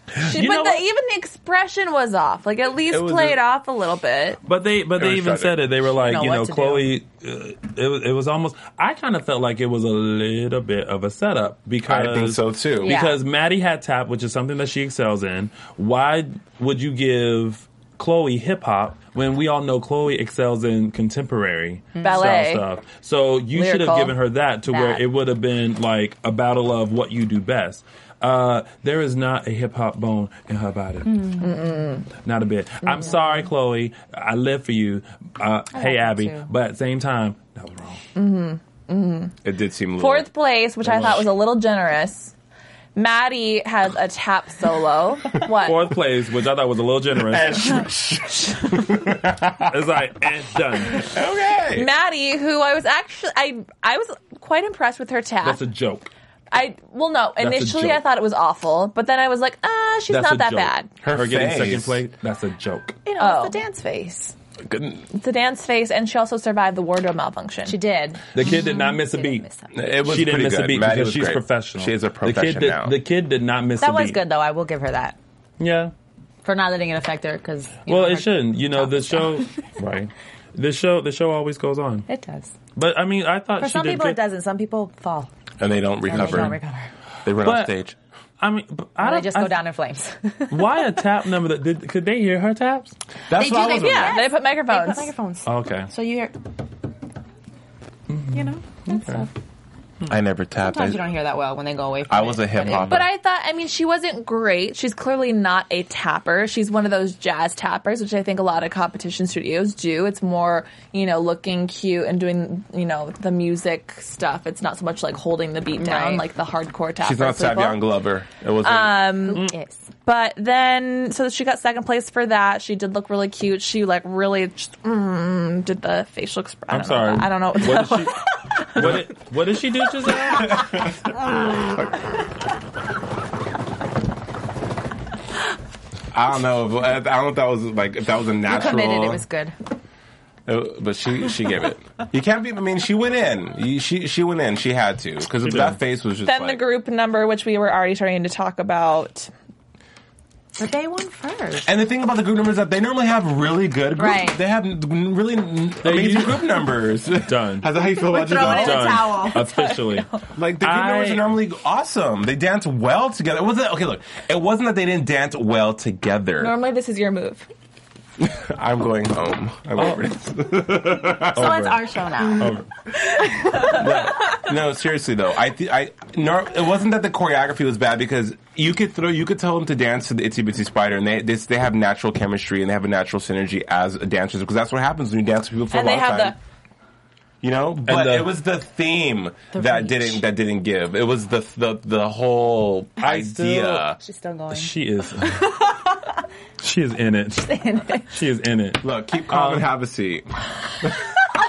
She, You know but the, e- what? even the expression was off. Like at least was play a- it off a little bit. But they, but they was even tragic. said it. They were like, know you what know, to do. Chloe. Uh, it was, it was almost. I kind of felt like it was a little bit of a setup because I think so too. Yeah. Because Maddie had tap, which is something that she excels in. Why would you give Chloe hip hop when we all know Chloe excels in contemporary Ballet. style stuff? So you should Lyrical. have given her that to where Hmm. That. it would have been like a battle of what you do best. Uh, there is not a hip hop bone in her body. Hmm. Not a bit. I'm sorry, Chloe. I live for you. Uh, hey, Abby. too. Mm-hmm. But at the same time, that was wrong. It did seem a little. Fourth place, which I thought was a little generous. Maddie has a tap solo. What? Fourth place, which I thought was a little generous. It's like, and done. okay. Maddie, who I was actually I I was quite impressed with her tap. That's a joke. I well no, a initially I joke. thke it was awful, but then I was like, ah, she's That's a not that joke. bad. Her, getting face. second place, that's a joke. You know, Oh. it's the dance face. It's a dance face and she also survived the wardrobe malfunction. She did. The kid did not miss a She didn't beat. miss something. It was she didn't pretty miss good. a beat Maddie because was she's great. professional. She is a The kid did, professional. the kid did not miss That a beat. was good though. I will give her that. Yeah. for not letting it affect her because Well, it shouldn't. You know, the show, right? The show, the show always goes on. It does. But I mean, I thought For she some did people, good. it doesn't. Some people fall. and they don't And they recover. don't recover. They run But- off stage. I mean, but I They don't. just I- go down in flames. Why a tap number? That did, could they hear her taps? That's do, why I they was. do. wondering. Yeah, they put microphones. Microphones. Okay. So you hear. You know, that's stuff. I never tapped. Sometimes you I, don't hear that well when they go away. From I was it, a hip but it- hopper. But I thought, I mean, she wasn't great. She's clearly not a tapper. She's one of those jazz tappers, which I think a lot of competition studios do. It's more, you know, looking cute and doing, you know, the music stuff. It's not so much like holding the beat down Right. like the hardcore tapper. She's not people. Savion Glover. It was. Um, Yes. But then, so she got second place for that. She did look really cute. She like really just, mm, did the facial expression. I'm sorry. I don't know. What What that was. did she? What did, what did she do, Giselle? I don't know. If, I don't know if that was like if that was a You natural. committed. It was good. Uh, But she she gave it. You can't be. I mean, she went in. You, she she went in. She had to because She that did. face was just. Then like, the group number, which we were already starting to talk about. But they won first. And the thing about the group numbers is that they normally have really good group. Right. They have n- really n- amazing usually- group numbers. Done. That's how you feel about Giselle? it in. Done. towel. Officially. Like the group I- numbers are normally awesome. They dance well together. It wasn't okay. Look, it wasn't that they didn't dance well together. Normally, this is your move. I'm going home. I'm Oh. over this. So it's our show now. No, seriously though, I th- I nor- it wasn't that the choreography was bad because you could throw you could tell them to dance to the Itsy Bitsy Spider and they they, they have natural chemistry and they have a natural synergy as dancers because that's what happens when you dance with people for And a they long have time. the. you know, but the- it was the theme The that reach. didn't that didn't give. It was the the the whole I idea. She's still going. She is. She is in it. She is in it. Look, keep calm Um, and have a seat.